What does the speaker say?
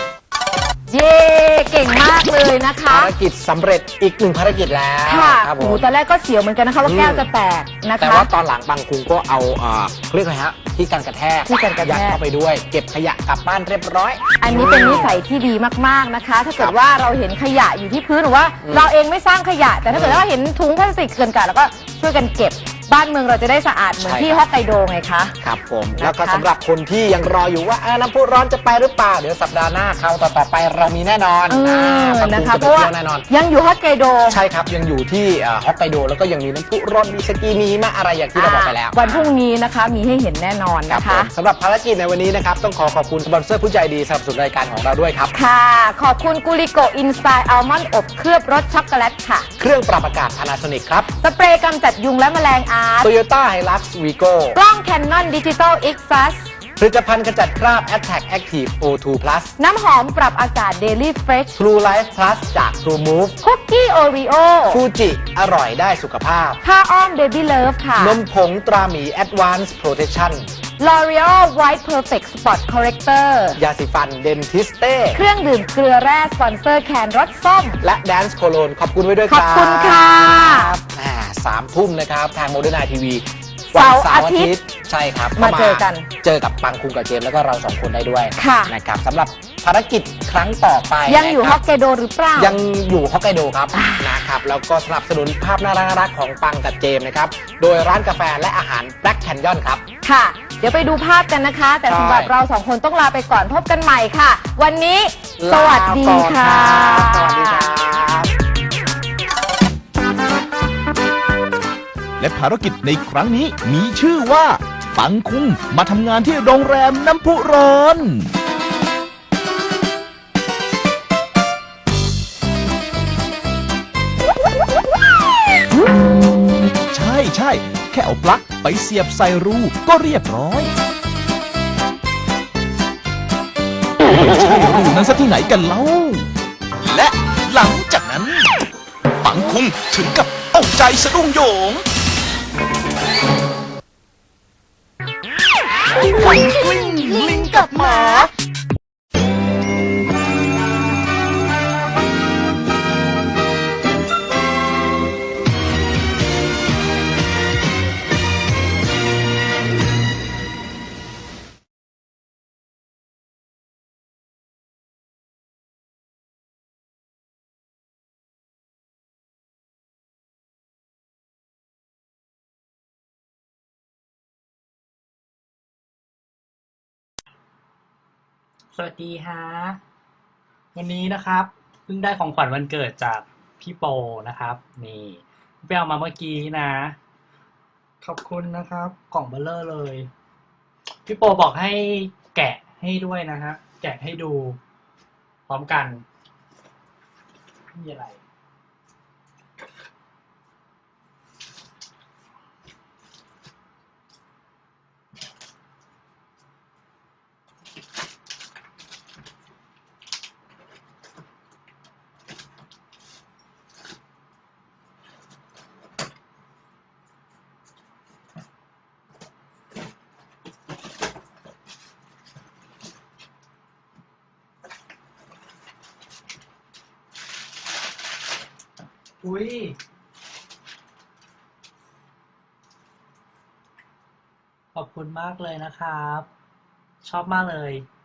เย้เก่งมากเลยนะคะภารกิจสำเร็จอีกหนึ่งภารกิจแล้วค่ะครับผโอ้โหมตอนแรกก็เสียวเหมือนกันนะคะว่าอืมแก้วจะแตกนะคะแต่ว่าตอนหลังปังคุงก็เอาอ่าเขาเรียกอะไรฮะ ที่กันกระแทกที่กันกระแทก ยัดเข้าไปด้วย เก็บขยะกลับบ้านเรียบร้อย อันนี้เป็นนิสัยที่ดีมากๆนะคะ ถ้าเกิคดรับว่าเราเห็นขยะอยู่ที่พื้นหรือว่าอืมเราเองไม่สร้างขยะ แต่ถ้าเกิดว่าเห็นถุงพลาสติกเกินกันแล้วก็ช่วยกันเก็บ บ้านเมืองเราจะได้สะอาดเหมือนใช่ที่ครับฮอกไกโดไงคะ ครับผมนะคะแล้วก็สำหรับคนที่ยังรออยู่ว่าอ่าน้ำพุร้อนจะไปหรือเปล่า เดี๋ยวสัปดาห์หน้าคราวต่อๆไปเรามีแน่นอนเออปังนะคุงคะจะเพไปราะว่าเที่ยวแน่นอน ยังอยู่ฮอกไกโดใช่ครับยังอยู่ที่เอ่อฮอกไกโดแล้วก็ยังมีน้ำพุร้อนมีสกีมีหิมะอะไรอย่างที่เราบอกไปแล้ว วันพรุ่งนี้นะคะมีให้เห็นแน่นอนครับนะผคะ มสำหรับภารกิจในวันนี้นะครับ ต้องขอขอบคุณสปอนเซอร์ผู้ใจดีสนับสนุนรายการของเราด้วยครับ ค่ะ ขอบคุณกูริโกอินสไตล์อัลมอนด์อบเคลือบรสช็อกโกแลตค่ะ เครื่องปรับอากาศ Panasonic ครับ สเปรย์กำจัดยุงและแมลงอาร์ต Toyota Hilux Vigo กล้อง Canon Digital X Plus ผลิตภัณฑ์ขจัดคราบ Attack Active O2 Plus น้ำหอมปรับอากาศ Daily Fresh True Life Plus จาก True Move คุกกี้โอรีโอฟูจิอร่อยได้สุขภาพ ผ้าอ้อม Baby Love ค่ะ นมผงตราหมี Advanced Protection L'Oreal White Perfect Spot Corrector ยาสีฟัน Dentiste เครื่องดื่มเกลือแร่สปอนเซอร์แคนรสส้ม และ Dance Cologne ขอบคุณไว้ด้วยครับขอบคุณค่ะ แหม่สามทุ่มนะครับ ทางโมเดิร์นไนทีวีเสาร์อาทิตย์ใช่ครับมาเจอกันเจอกับปังคุงกับเจมส์แล้วก็เราสองคนได้ด้วยค่ะ นะครับสำหรับภารกิจครั้งต่อไปยังอยู่นะฮคอรับกไกโดหรือเปล่า ยังอยู่ฮอกไกโดครับนะครับแล้วก็สนับสนุนภาพน่ารักๆของปังกับเจมส์นะครับ โดยร้านกาแฟและอาหาร Black Canyon ครับ ค่ะ เดี๋ยวไปดูภาพกันนะคะ แต่ใช่สำหรับเราสองคนต้องลาไปก่อนพบกันใหม่ค่ะ วันนี้ สวัสดีลาก่อนค่ะรับสวัสดีครับ และภารกิจในครั้งนี้มีชื่อว่า ปังคุงมาทำงานที่โรงแรมน้ำพุร้อนใช่ใช่แค่เอาปลั๊กไปเสียบใส่รูก็เรียบร้อยไม่ใช่รูนั้นซะที่ไหนกันเล่า และหลังจากนั้น ปังคุงถึงกับตกใจสะดุ้งโยง ลิงกับหมา สวัสดีฮะ วันนี้นะครับ เพิ่งได้ของขวัญวันเกิดจากพี่โปนะครับ นี่ไปเอามาเมื่อกี้นะ ขอบคุณนะครับ กล่องเบลเลอร์เลย พี่โปบอกให้แกะให้ด้วยนะฮะ แกะให้ดู พร้อมกันไม่มีอะไร อุ้ยขอบคุณมากเลยนะครับ ชอบมากเลย